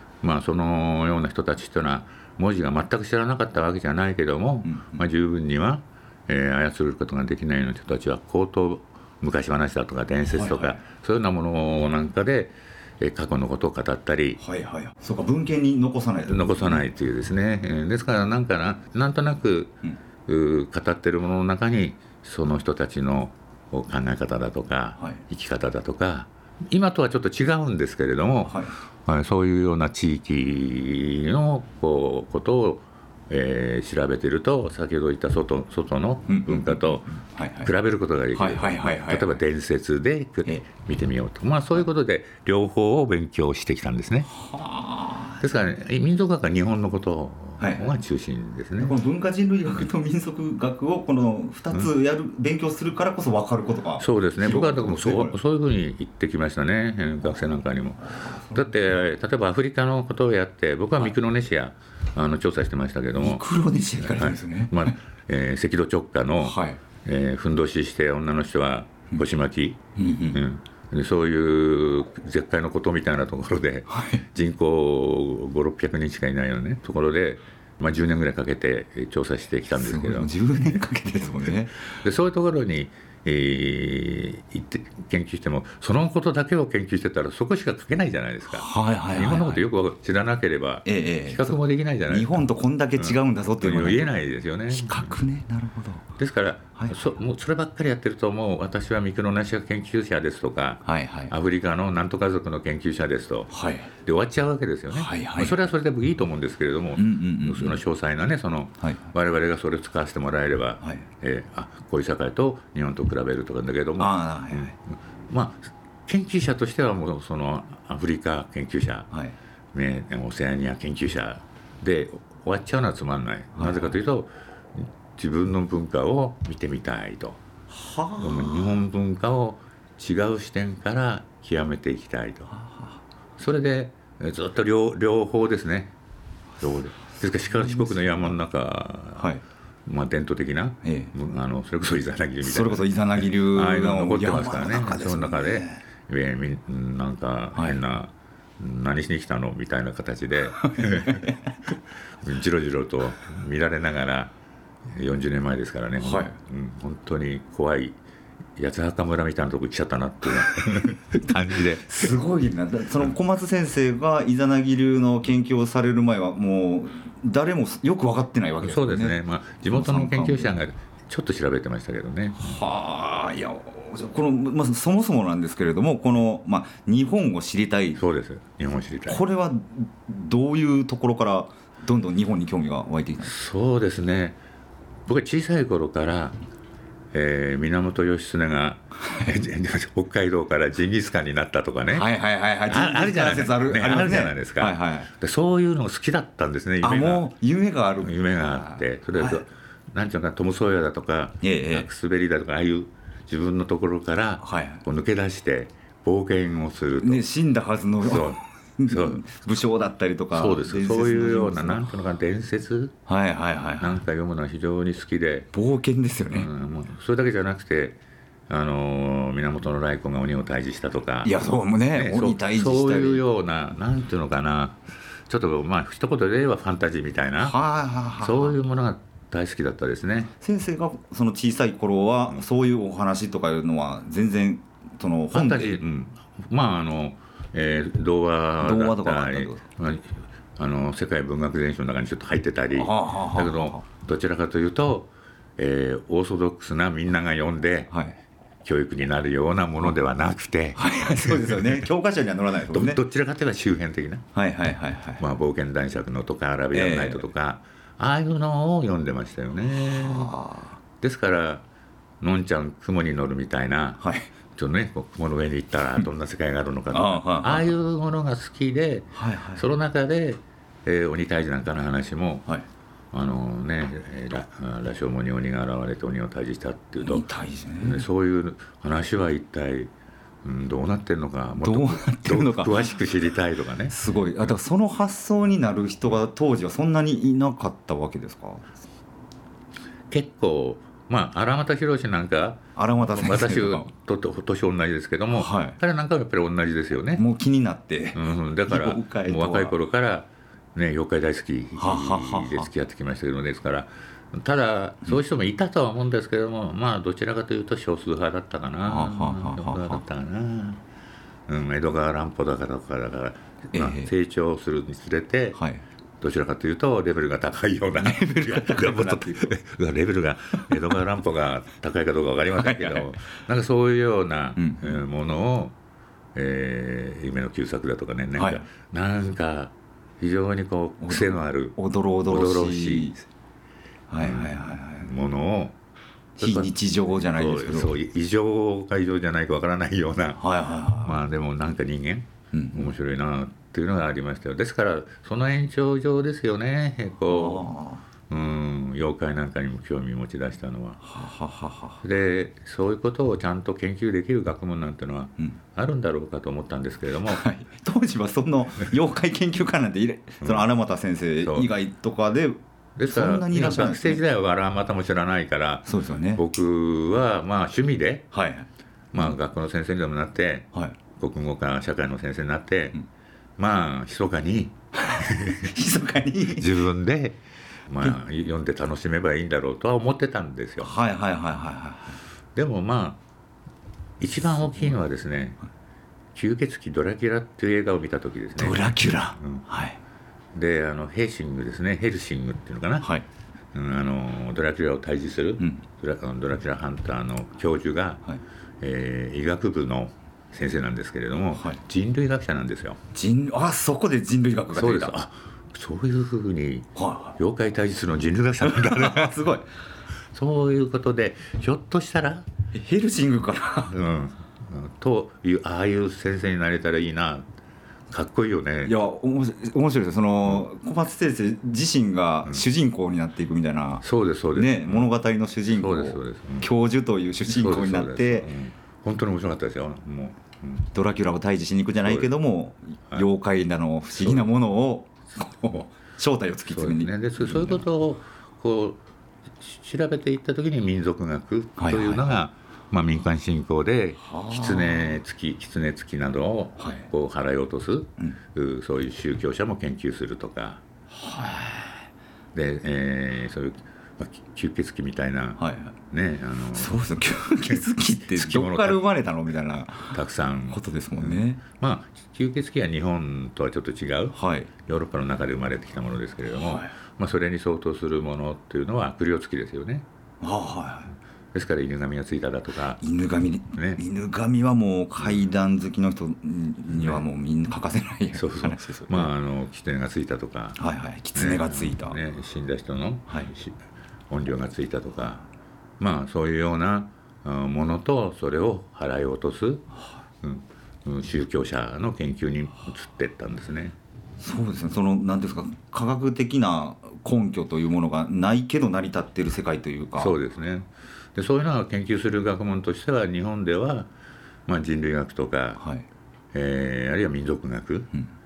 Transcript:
まあ、そのような人たちというのは文字が全く知らなかったわけじゃないけども、うんまあ、十分には、えー操ることができないような人たちは口頭昔話だとか伝説とか、はいはい。そういうようなものなんかで、えー過去のことを語ったりはいはい。そうか文献に残さないと。残さないというですね、えーですからなんかななんとなく、うー語ってるものの中にその人たちの考え方だとか、はい。生き方だとか今とはちょっと違うんですけれども、はい。はい、そういうような地域のこうことを、えー調べてると先ほど言った外外の文化と比べることができる、例えば伝説で見てみようと、まあ、そういうことで両方を勉強してきたんですね。ですから、ね、民族学は日本のことが中心ですね。この文化人類学と民族学をこの2つやる、勉強するからこそ分かることがそうですね、僕はだからもうそうそういうふうに言ってきましたね、えー学生なんかにも。だって、例えばアフリカのことをやって、僕はミクロネシア、あの調査してましてけども、クロネシア行かれたんですよね、まあえー赤道直下の、はい。えーふんどしして女の人は腰巻き、うんうんうん。でそういう絶海のことみたいなところで、はい。人口5、600人しかいないよね、ところで、まあ、10年ぐらいかけてえー調査してきたんですけど。10年かけてですもんね。でそういうところに、えー行って研究してもそのことだけを研究してたらそこしか書けないじゃないですか。はいはいはいはい。日本のことよく知らなければ比えええ。え較もできないじゃないですか。日本とこんだけ違うんだぞっていうのが言えないですよね。比較ね。なるほど。ですから、はいそもうそればっかりやってるともう私はミクロネシア研究者ですとか、はいはい。アフリカのなんとか族の研究者ですと。はい。で終わっちゃうわけですよね、はいはい。まあそれはそれでもいいと思うんですけれども、うんうんうんその詳細なねその、はい。我々がそれを使わせてもらえれば、はい。えーあこういう社会と日本と比べるとかだけども。はいまあ研究者としてはもうそのアフリカ研究者、はい。ね、オセアニア研究者で終わっちゃうのはつまんない、なぜかというと自分の文化を見てみたいと。はもう日本文化を違う視点から極めていきたいと。それでえずっと両両方ですね。両方で。ですから四国の山の中、はい。まあ、伝統的な、ええ、あのそれこそイザナギ流みたいな。それこそイザナギ流の残ってますからね。その中で、えー、なんか変な、はい何しに来たの？みたいな形で じろじろと見られながら40年前ですからね、はい。うん、本当に怖い八幡墓村みたいなとこ来ちゃったなっていう感じ で。すごいな。その小松先生がイザナギ流の研究をされる前はもう誰もよく分かってないわけですね。そうですね、まあ、地元の研究者がちょっと調べてましたけどね。はあいやこの、まあ、そもそもなんですけれどもこの、まあ、日本を知りたい。そうです。日本を知りたい。これはどういうところからどんどん日本に興味が湧いてきたそうですね僕は小さい頃からえー、源義経が 北海道からジンギスカンになったとかね、はいはいはいはい、あるじゃない。ですか、ね、あるじゃないですか、はいはい、でそういうのが好きだったんですね夢が。夢がある。夢があってそれは、はい、なんていうかトム・ソーヤだとか、スベリーだとかああいう自分のところからこう抜け出して冒険をすると、ね、死んだはずの。そう 武将だったりとかそうですそういうようななんていうのか伝説？はいはいはい、なんか読むのは非常に好きで。冒険ですよね、うん、もうそれだけじゃなくてあの源頼光が鬼を退治したとか。いやそうもねね鬼退治したり。そういうようななんていうのかな。ちょっとまあ一言で言えばファンタジーみたいな、はあはあ、そういうものが大好きだったですね。先生がその小さい頃は、そういうお話とかいうのは全然そのファンタジー、うん、まああのえー、童話だったりあの世界文学全書の中にちょっと入ってたり。だけどどちらかというと、えー、オーソドックスなみんなが読んで、はい、教育になるようなものではなくて、はい。はい、そうですよね。教科書には載らないですね。どちらかというと周辺的な、はいはいはいはい。まあ、冒険男爵のとかアラビアンナイトとか、えー、ああいうのを読んでましたよね。ですからのんちゃん雲に乗るみたいな、はい、ちょっとね雲の上に行ったらどんな世界があるのかとか、ああいうものが好きで、はいはい、その中で、えー、鬼退治なんかの話も、はい、あのね羅生門に鬼が現れて鬼を退治したっていうと、ね、そういう話は一体うん、どうなってるのかもっとどうなってるのか。詳しく知りたいとかね。すごい。あだからその発想になる人が当時はそんなにいなかったわけですか？結構まあ荒俣宏なんか荒俣私と年同じですけども、はい、彼なんかはやっぱり同じですよね。もう気になって、うん、だから もう若い頃からね妖怪大好きで付き合ってきましたけどですからただそういう人もいたとは思うんですけども、まあどちらかというと少数派だったかな。少数派だったかな、うん、江戸川乱歩だからとかだから、まあ、成長するにつれて、はいどちらかというとレベルが高いような レベルが高い レベルが江戸川乱歩が高いかどうか分かりませんけど、はいはい、なんかそういうようなものを、えー、夢の旧作だとかねなんかはい、なんか非常にこう癖のあるおどろおどろしいはいはいはいものを非日常じゃないですけど。そう異常か異常じゃないか分からないような、はいはいはい、まあでもなんか人間、うん、面白いなってっていうのがありましたよ。ですからその延長上ですよね。こううん妖怪なんかにも興味持ち出したのは。はははでそういうことをちゃんと研究できる学問なんてのはあるんだろうかと思ったんですけれども、はい、当時はその妖怪研究家なんていれ、その荒俣先生以外とかで。ですから学生時代は荒俣も知らないからそうですよ、ね、僕はまあ趣味で、はい、まあ、学校の先生にでもなって、はい、国語か社会の先生になって、うんまあ密かに密かに自分で、まあ、読んで楽しめばいいんだろうとは思ってたんですよ。はいはいはいはいはい。でもまあ一番大きいのはですね「吸血鬼ドラキュラ」っていう映画を見た時ですね。ドラキュラ、うん、はい。であのヘイシングですねヘルシングっていうのかな。はい。うん、あのドラキュラを退治する、うん、ドラドラキュラハンターの教授が、はいえー、医学部の先生なんですけれども、はい、人類学者なんですよ。人あそこで人類学が出た。あそういうふうに妖怪退治するの人類学者なんだ すごい。そういうことでひょっとしたらヘルシングかな、うん、というああいう先生になれたらいいな。かっこいいよね。いや面白いです。その、小松先生自身が主人公になっていくみたいな、うん、そうですそうです、ね、物語の主人公、うん、教授という主人公になって、本当に面白かったですよ。もうドラキュラを退治しに行くじゃないけども、はい、妖怪なの不思議なものを正体を突き詰めに。そう,、ね、でそういうことをこう調べていった時に民族学というのが、まあ、民間信仰で狐付き狐付きなどをこう払い落とす、うん、そういう宗教者も研究するとか、で、えー、そういう、まあ、吸血鬼みたいな、はいはい、ねあのそうそう吸血鬼ってどこから生まれたのみたいなたくさん。ことですもんね、まあ吸血鬼は日本とはちょっと違う、はい、ヨーロッパの中で生まれてきたものですけれども、はい、まあ、それに相当するものっていうのは悪霊付きですよね。はい、ですから犬神がついただとか犬神、ね、犬神はもう怪談好きの人にはもうみんな欠かせない そうそう。まああの狐がついたとかはいはい。狐がついた、ね、死んだ人の、はい、怨霊がついたとかまあそういうようなものとそれを払い落とす、うん、宗教者の研究に移っていったんですね。そうですね。その何ですか科学的な根拠というものがないけど成り立っている世界というか。そうですね。でそういうのを研究する学問としては日本では、まあ、人類学とか、はい、えー、あるいは民族学、うん、